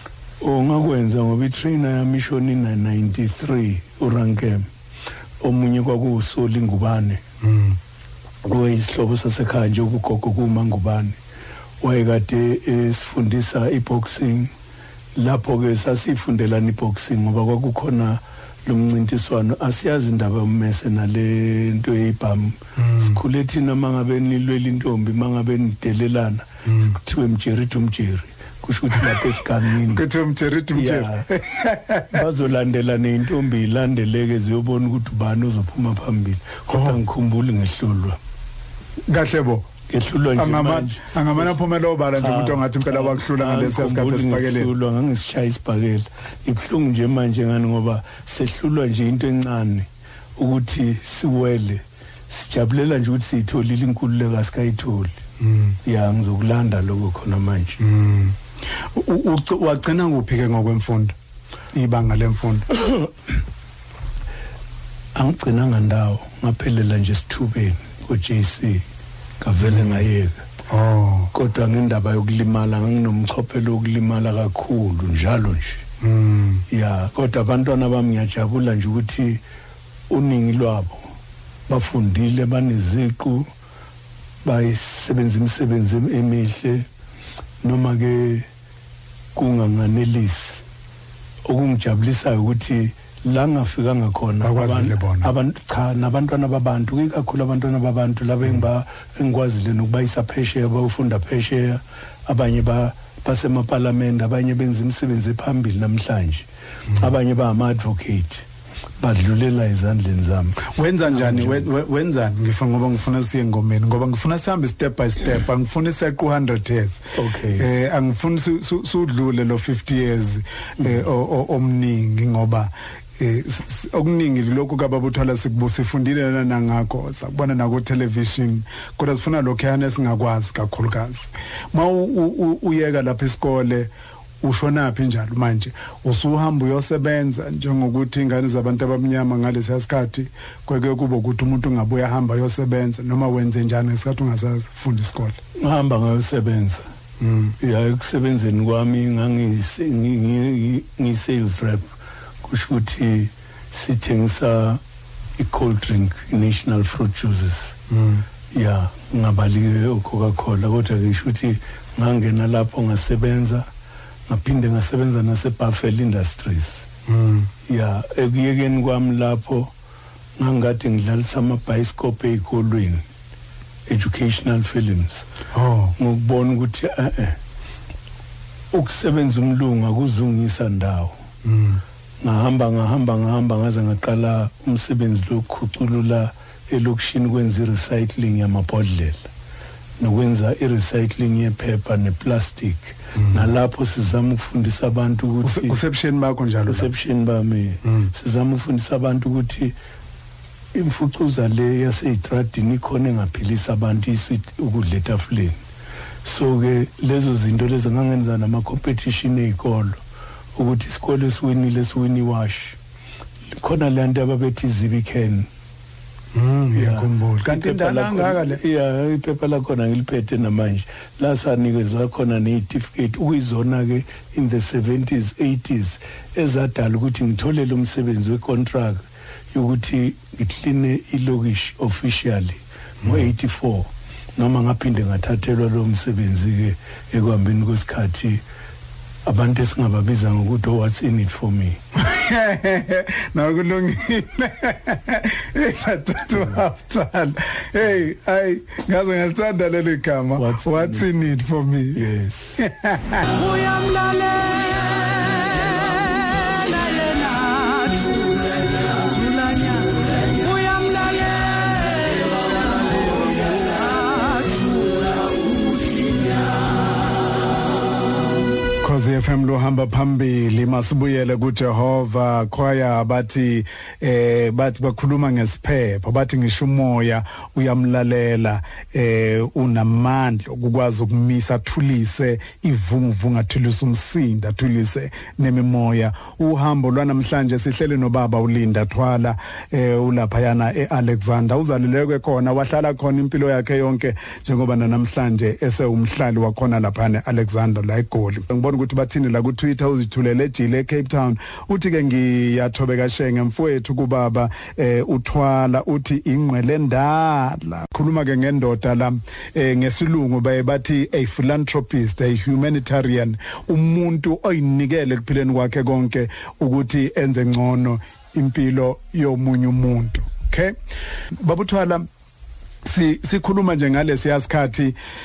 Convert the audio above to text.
Ongakwenza ngoba itrainer yami ishoni na 93 urankem. Omunye kwakuwusoli ngubane. Oyisihlobo sasekhaya nje ukugogo kumangubane wayekade esifundisa iboxing. Lapho ke sasifundelana iboxing ngoba kwakukhona lo mncintiswano. Asiyazi indaba yommese nale nto yeyibhamu sikhule thina mangabe nilwela intombi mangabe nidelelana. Kuthiwe mjeridi umjeri kusho ukuthi lapha esigangini kuthi umjeridi umjeri. Ya. Bazolandela neyintombi ilandeleke ziyobona ukuthi ubani ozophuma phambili. Kodwa ngikhumbuli ngehlulwa. Kahle bo. Ngehlulwa nje manje. angamane aphumela obala nje umuntu ongathi impela wakuhlula ngalesi sikhathi esibakeleni esibakeleni ngangishaya isibhakela ibhlungu nje manje ngani ngoba sehlulwa nje into encane ukuthi siwele. Sijabulela nje ukuthi siyitholile inkululeko asikayitholi. Ya ngizokulanda lokho khona manje. Uc- wagcina kuphi ke ngokwemfundo? Ibanga lemfundo? Angigcinanga ndawo ngaphelela nje esithubeni ko-JC ngavele ngayeka. Oh. Kodwa ngendaba yokulimala nganginomchophelo wokulimala kakhulu njalo nje. Mm ya kodwa abantwana bami ngiyajabula nje ukuthi uningi lwabo bafundile baneziqu bayisebenza imisebenzi emihle noma ke kunganganelisi okungijabulisayo ukuthi la ngafikanga khona Bakwazile abantu- cha nabantwana babantu ikakhulu abantwana babantu laba engiba engikwazile nokubayisa phesheya bayofunda phesheya abanye ba basemaparlament abanye benza imisebenzi ephambili namhlanje abanye bangama-advocate badlulela ezandleni zami. Wenza njani? we- we- wenzani ngifuna ngoba ngifuna siye ngomeni ngoba ngifuna sihambe step by step. Angifuni sequ 100 years. Okay. eh angifuni su- su- sudlule lo 50 years eh, o- o- omningi ngoba eh, s- s- okuningi lokhu kababuthola sikubusifundile lana ngakho sakubona na ku television kodwa sifuna lokho yana singakwazi kakhulukazi. Ma u- u- u- uyeka lapha isikole ushona phi njalo manje? Usuhamba uyosebenza njengokuthi ingane zabantu abamnyama ngalesi sikhathi kweke kuba ukuthi umuntu ungabuya ahamba ayosebenza noma wenze njani ngesikhathi ungasafundi isikole? Ngihamba ngayosebenza mm. ya ekusebenzeni kwami ngangiyise- ngi- ngi- ngiyi-sales rep kusho ukuthi sithengisa i-cold drink i-national fruit juices. Mm. ya ngingabali-ke o-coca-cola kodwa ngisho ukuthi ngangena lapho ngasebenza. Ngaphinde ngasebenza nase-buffel industries. Mm. ya ekuyekeni kwami lapho ngangikade ngidlalisa amabhayisikobho ey'kolweni educational films. Oh. Ngokubona ukuthi eh eh ukusebenza umlungu akuzungisa ndawo. Mm. ngahamba ngahamba ngahamba ngaze ngaqala umsebenzi lokukhuculula elokishini kwenza i-recycling yamabhodlela. Nokwenza i-recycling yephepha neplastic. Nalapho sizama ukufundisa abantu ukuthi usebusheni bakho njalo la? reception bami. Mm. sizama ukufundisa abantu ukuthi imfucuza le yaseyitradini ikhona engaphilisa abantu ukudla etafuleni. So ke lezo zinto lezi ngangenza nama-competition ey'kolo ukuthi isikole esiwinile siwini iwash. Khona le nto ababethi izibican Mm, ngiyakhumbula kanti indala angaka le ya iphepha lakhona ngiliphethe namanje. La sanikezwa khona neyitifiketi ukuyizona-ke in the 70s 80s ezadala ukuthi ngitholele umsebenzi wecontract yokuthi ngikline ilokishi officially ngo-84 noma ngaphinde ngathathelwa lo msebenzi-ke ekuhambeni kwesikhathi abantu esingababiza ngokuthi what's in it for me? Nakulungile hey bathathu abantwana hey ay ngaze ngalithanda leli gama. What's in what's in it for me? Yes. Uyamlalela. FM lohamba phambili. Masibuyele kuJehova. Choir bathi eh bathi bakhuluma ngesiphepho. Bathi ngisho umoya uyamlalela eh unamandla ukwazi ukumisa athulise ivunguvunga athulise umsindo athulise nemimoya. Uhambo lwanamhlanje sihlele nobaba ulinda thwala eh ulapha yana eAlexander. Uzaleleke khona wahlala khona impilo yakhe yonke njengoba namhlanje esewumhlali wakhona lapha eAlexander la eGoli. Ngibona ukuthi bathi ephakathini la ku Twitter uzithulele ejile eCape Town. Uthi ke ngiyathobeka shenge mfowethu kubaba eh uthwala uthi ingqwele ndala. Khuluma ke ngendoda la eh ngesilungu baye bathi a philanthropist a humanitarian umuntu oyinikele kuphileni kwakhe konke ukuthi enze ngcono impilo yomunye umuntu okay? Babuthwala si sikhuluma nje ngalesi yasikhathi